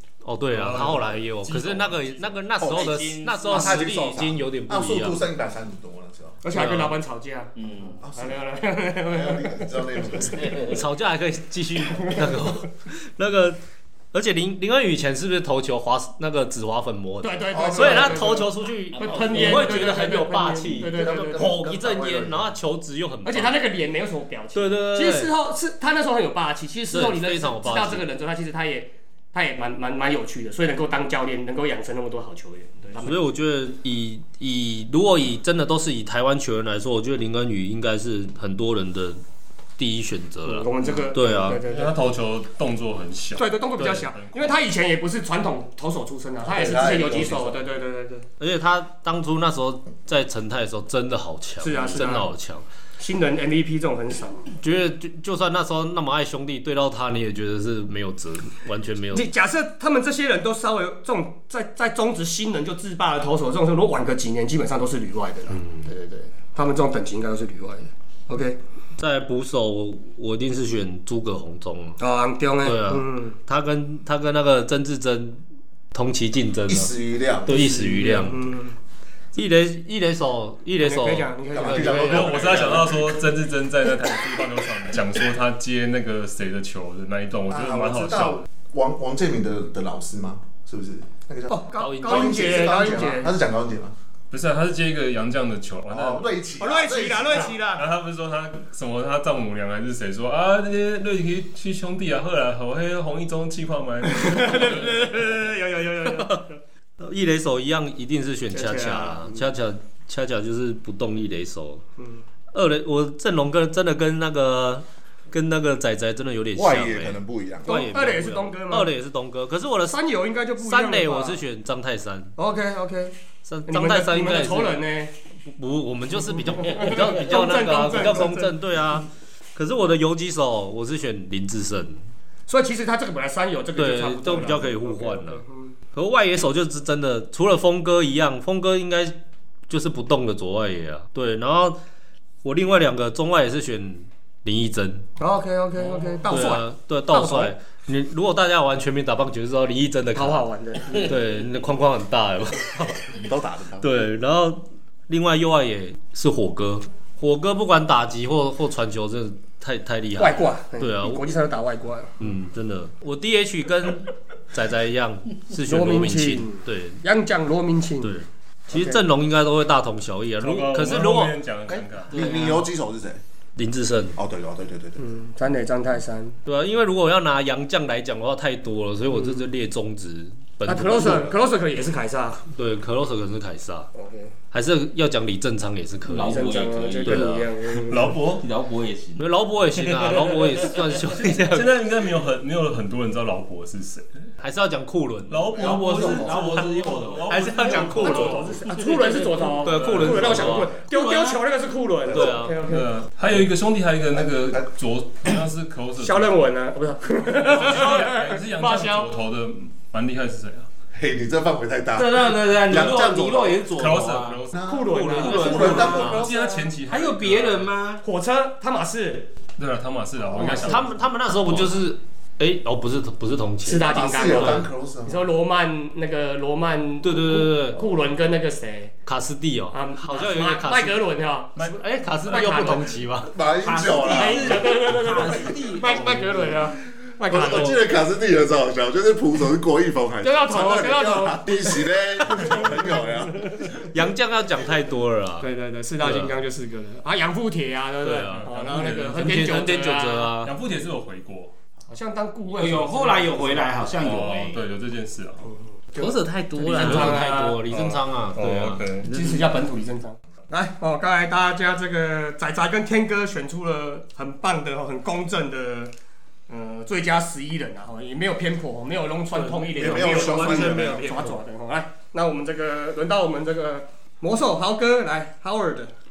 哦，对啊，他后来也有，可是那个那个那时候哦的已经那时候他实已经力受已经有点不那啊速一样度。剩一百三十多了，知道？而且还跟老板吵架。嗯，来来来，知道 那种吵架还可以继续那个 那个，而且林林恩宇以前是不是投球滑那个紫滑粉末的？对对哦对，所以他投球出去会喷你烟，会觉得很有霸对气，对对对对，吼一阵烟，然后球质又很棒，而且他那个脸没有什么表情。对对对，其实事后是他那时候很有霸气，其实事后你认识对非常有霸知气道这个人之后，他其实他也他也蛮蛮蛮有趣的，所以能够当教练，能够养成那么多好球员。对，他所们以我觉得以以如果以真的都是以台湾球员来说，我觉得林恩宇应该是很多人的第一选择了我。们这个对啊对对因对为他投球动作很小，对对动作比较小，因为他以前也不是传统投手出身啊，他也是之前游击手。对对对对对，而且他当初那时候在成泰的时候真的好强，是啊是啊真的好强。新人 MVP 这种很少。觉得就就算那时候那么爱兄弟，对到他你也觉得是没有辙，完全没有。你假设他们这些人都稍微这种在在中职新人就自霸的投手，这种如果晚个几年，基本上都是旅外的啦。嗯对对对，他们这种等级应该都是旅外的。OK，在捕手，我我一定是选诸葛红中了。啊，昂中哎，对啊嗯，他跟他跟那个曾志珍同期竞争一了，时余亮，啊对一时余亮。一垒一垒手一垒嗯你手可以讲，你哦可以干嘛讲去。讲没有，我是在想到说曾志珍在那台北市棒球场讲说他接那个谁的球的那一段，我觉啊，得蛮我好知笑道的。王王建民的的老师吗？是不是？那个叫哦，高高音高英杰，是高高英英杰吗杰，他是讲高英杰吗？不是啊，他是接一个洋将的球，完蛋哦了，。瑞奇啊，哦，瑞奇啦，瑞奇啦，然后他不是说他什么他丈母娘还是谁说啊那些瑞奇去兄弟啊，后来我黑红一中气泡买， 呃 有有有有有，一垒手一样一定是选恰恰恰恰啦，恰恰恰恰就是不动一垒手。嗯二垒我阵容跟真的跟那个跟那个仔仔真的有点像外野可欸。能不一样。东外野没有二垒也是不一样东哥吗二垒也是东哥，可是我的三友应该就不一样了吧三垒我是选张泰山， OK OK，三你张们泰的山你应们该的也是仇人呢？ 不，我们就是比较比较比较那个啊、公正比较公正公正，对啊。可是我的游击手我是选林志胜，所以其实他这个本来三有这个就差不对，多都了比较可以互换了 OK，OK，。嗯可外野手就是真的，除了峰哥一样，峰哥应该就是不动的左外野啊。对，然后我另外两个中外也是选林义珍， OK OK OK，倒对算啊，对，道道帅帅。你如果大家玩全民打棒球，就知道林义珍的好卡，好玩的。对，啊那框框很大 有没有你都打得到。对，然后另外右外野是火哥，火哥不管打击或或传球，真的太太厉害外了。挂，对啊嗯我国际上都打外挂。嗯，真的，我 DH 跟仔仔一 样是选罗罗明明庆庆，对杨将罗明清，对。其实 OK 阵容应该都会大同小异啊，如糟糕可是我们如后果面讲的尴尬，你你游击手是谁？林志胜，哦，对哦，对对对对，嗯，张磊、张泰山，对啊，因为如果要拿洋将来讲的话，太多了，所以我这就列中职本那土 closer closer 可能也是凯撒。对 close 可能是凯撒， OK，还是要讲李正昌也是可以。啊老张张啊，就跟你一样。嗯劳勃。劳勃也行，因为劳勃也行啊，劳勃也是算兄弟，现在应该没有很没有很多人知道劳勃是谁。还是要讲库伦。劳勃劳勃不是是劳勃是右的，还是要讲库那左伦。投是谁？啊，库伦是左投。对库伦库伦，那我想左库投伦丢丢球那个是库伦。啊对啊 OK OK。呃，还有一个兄弟，还有一个那个左好像是 close，肖任文呢？哦不是，也是杨将左投的，蛮厉害是谁啊嘿，你这范围太大。对对对对，洋将尼洛左尼洛也是左投啊， ？close，close。库伦啊库伦库伦当我记得他前期还有别人吗？火车汤马士，对了，哦汤马士啊劳勃，我应该想他们他们那时候不就是，哎，哦，不是不是同四期，大打金是有当刚。 close 你吗？说罗曼那个罗曼，对对对对对库伦跟那个谁卡斯蒂哦啊，，好像有点麦卡麦斯。格伦啊，哎，卡斯蒂又不同期吧？马英九啦。麦格对对对对对蒂麦麦格伦啊，麦格我哦我伦记。得卡斯蒂很好笑，就是捕手是郭一峰还是丢到头丢到头利息嘞，朋友呀，杨将要讲太多了啊。对对对，四大金刚就四个人啊，杨富铁啊，对不对？对啊哦然后那个横横田田九横田九折，啊，杨富铁是有回国，好像当顾有问有，后来有回来，好欸像有哦欸哎，，对，有这件事啊。投手太多了投手太多，李正昌啊，对哦啊， ，OK，支持一下本土李正昌。来哦，刚才大家这个仔仔跟天哥选出了很棒的、很公正的，呃，最佳十一人啊，哦也没有偏颇，没有弄穿痛一点，也没有双完分全人没有抓抓的。哦来，那我们这个轮到我们这个魔兽豪哥来，Howard，